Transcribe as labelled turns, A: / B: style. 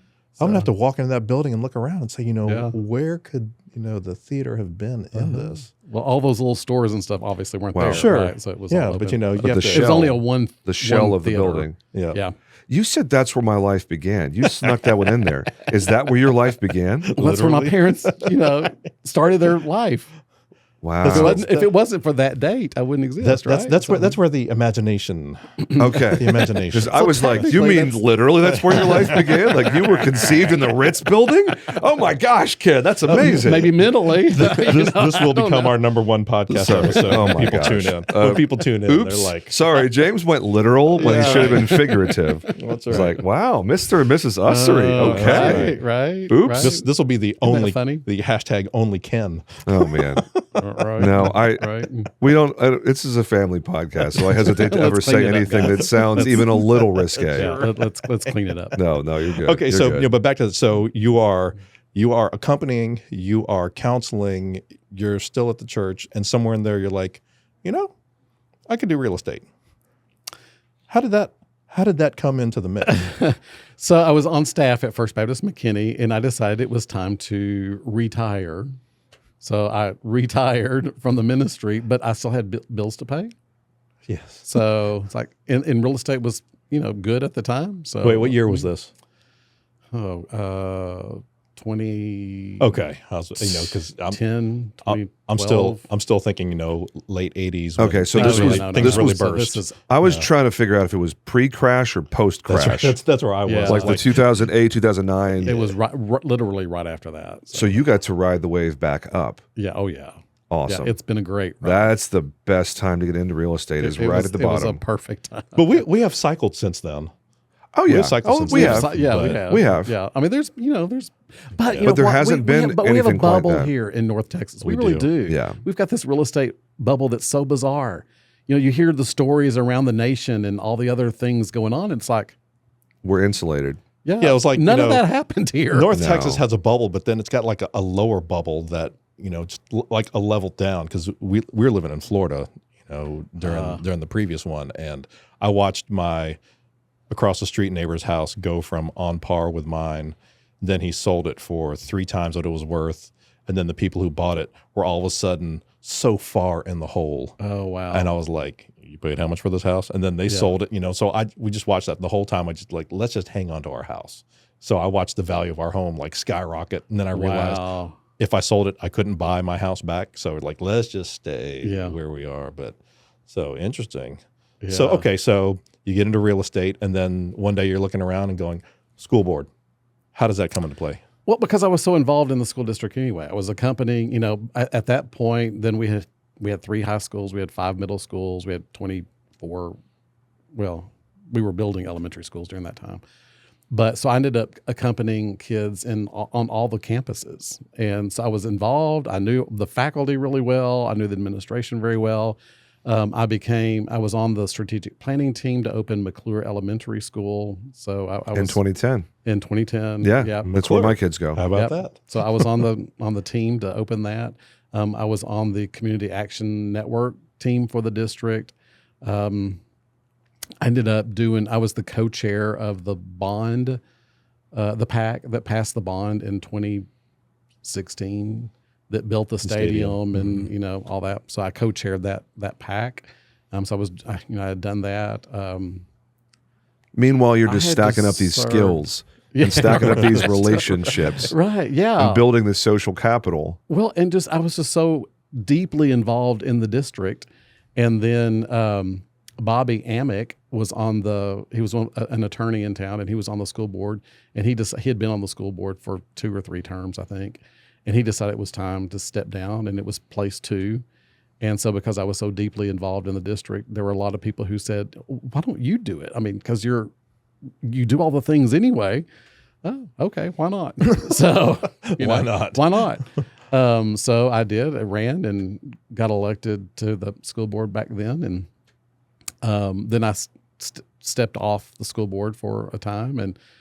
A: I'm gonna have to walk into that building and look around and say, you know,
B: Yeah.
A: where could you know the theater have been in this?
B: Well, all those little stores and stuff obviously weren't
C: Wow.
B: there.
A: Sure.
B: right? So it was
A: yeah,
B: all
A: but
B: open.
A: you know, you
C: the
A: have to,
B: it was
C: shell-
B: only a one
C: The shell
B: one
C: of the
B: theater.
C: building.
A: yeah.
B: Yeah.
C: You said that's where my life began. You snuck that one in there. Is that where your life began?
B: Well, that's where my
A: Literally.
B: parents, you know, started their life. If it
C: Wow.
B: wasn't- if it wasn't for that date, I wouldn't exist.
A: That's that's
B: right?
A: that's where
B: So-
A: that's where the imagination, the
C: Okay.
A: imagination.
C: Because I was like, you
B: technically
C: mean
B: that's-
C: literally that's where your life began? Like you were conceived in the Ritz building? Oh my gosh, kid, that's amazing.
B: Maybe mentally. Uh, you
A: this,
B: know,
A: this will become our number one podcast
C: Sorry.
A: episode.
C: Oh
A: when
C: my
A: people
C: gosh.
A: tune in.
C: Uh,
A: when people tune in,
C: Oops.
A: they're like,
C: Sorry, James went literal when he
B: Yeah.
C: should have been figurative. It's like, wow, Mr. and Mrs. Ussery.
B: Oh,
C: okay.
B: Right. right
C: Oops.
B: Right.
A: this this will be the only
B: funny?
A: the hashtag only Ken.
C: Oh man.
B: right.
C: No, I
B: Right.
C: we don't I, don't- this is a family podcast, so I hesitate to
B: Let's
C: ever
B: clean
C: say
B: it up,
C: anything
B: guys.
C: that sounds even a little risque.
B: Yeah, let, us let's clean it up.
C: No, no, you're good.
A: Okay,
C: You're
A: so
C: good.
A: you know, but back to so you are you are accompanying, you are counseling, you're still at the church, and somewhere in there you're like, you know, I could do real estate. How did that how did that come into the mix?
B: So I was on staff at First Baptist McKinney, and I decided it was time to retire. So I retired from the ministry, but I still had bi- bills to pay.
A: yes.
B: So it's like, and, and real estate was you know good at the time. So
A: Wait, what year was this?
B: Oh, uh, 20,
A: Okay, I was, Oh, you know, because I'm
B: 10,
A: I'm, I'm still I'm still thinking, you know, late '80s. when
C: Okay, so
A: things
C: this
A: really,
C: was-
A: things
C: this
A: really
C: was-
A: burst.
B: This is,
C: I was trying to figure out if it was pre-crash or post-crash.
A: that's, right. that's that's where I was.
B: Yeah.
C: like, the 2008, 2009.
B: it was right, right, literally right after that. So,
C: so you got to ride the wave back up.
B: yeah, oh yeah.
C: Awesome.
B: Yeah, it's been a great ride.
C: that's the best time to get into real estate is
B: It
C: right
B: was-
C: at the
B: it was a
C: bottom.
B: perfect time.
A: but we we have cycled since then.
C: oh yeah.
A: we've cycled
C: Oh,
A: since
C: we
A: then.
C: have.
B: So- yeah, we
A: but-
B: have.
C: we have.
B: Yeah, I mean, there's, you know, there's, but you know,
C: But there
B: what? We-
C: hasn't
B: we
C: been
B: have- but we have a
C: anything quite
B: bubble
C: that.
B: here in North Texas.
A: We
B: We, really do.
A: do.
C: Yeah.
B: we've got this real estate bubble that's so bizarre. You know, you hear the stories around the nation and all the other things going on. It's like,
C: We're insulated.
B: yeah,
A: Yeah, it was like,
B: none
A: you
B: of
A: know,
B: that happened here.
A: North
C: No.
A: Texas has a bubble, but then it's got like a, a lower bubble that you know, just l- like a level down because we we're living in Florida, you know, during
B: Uh.
A: during the previous one, and I watched my across the street neighbor's house go from on par with mine. Then he sold it for three times what it was worth, and then the people who bought it were all of a sudden so far in the hole.
B: oh wow.
A: And I was like, "You paid how much for this house?" And then they sold it, you know. So I we just watched that the whole time. I just like, let's just hang on to our house. So I watched the value of our home like skyrocket, and then I realized
B: wow.
A: if I sold it, I couldn't buy my house back. So like, let's just stay
B: Yeah.
A: where we are. But so interesting. So
B: Yeah.
A: okay, so you get into real estate, and then one day you're looking around and going, "School board, how does that come into play?"
B: Well, because I was so involved in the school district anyway, I was accompanying. You know, at, at that point, then we had we had three high schools, we had five middle schools, we had twenty four. Well, we were building elementary schools during that time, but so I ended up accompanying kids in on all the campuses, and so I was involved. I knew the faculty really well. I knew the administration very well. Um, I became I was on the strategic planning team to open McClure Elementary School. So I, I was
C: In 2010.
B: in 2010.
C: Yeah.
B: yeah.
C: That's where
A: McClure.
C: my kids go.
A: How about
B: Yep.
A: that?
B: So I was on the on the team to open that. Um, I was on the community action network team for the district. Um, I ended up doing. I was the co-chair of the bond, uh, the pack that passed the bond in 2016 that built the stadium,
A: stadium.
B: and you know all that. So I co-chaired that that pack. Um, so I was, I, you know, I had done that. Um,
C: Meanwhile, you're
B: I
C: just
B: had to
C: stacking up these
B: serve-
C: skills
B: yeah.
C: and stacking up these relationships
B: right? Yeah,
C: and building this social capital.
B: Well, and just I was just so deeply involved in the district, and then um, Bobby Amick was on the he was on, a- an attorney in town, and he was on the school board, and he just he had been on the school board for two or three terms, I think, and he decided it was time to step down, and it was place two. And so, because I was so deeply involved in the district, there were a lot of people who said, "Why don't you do it?" I mean, because you're you do all the things anyway. Oh, okay, why not? so, you
A: Why not?
B: Why not? Um, so I did. I ran and got elected to the school board back then, and um, then I s- st- stepped off the school board for a time, and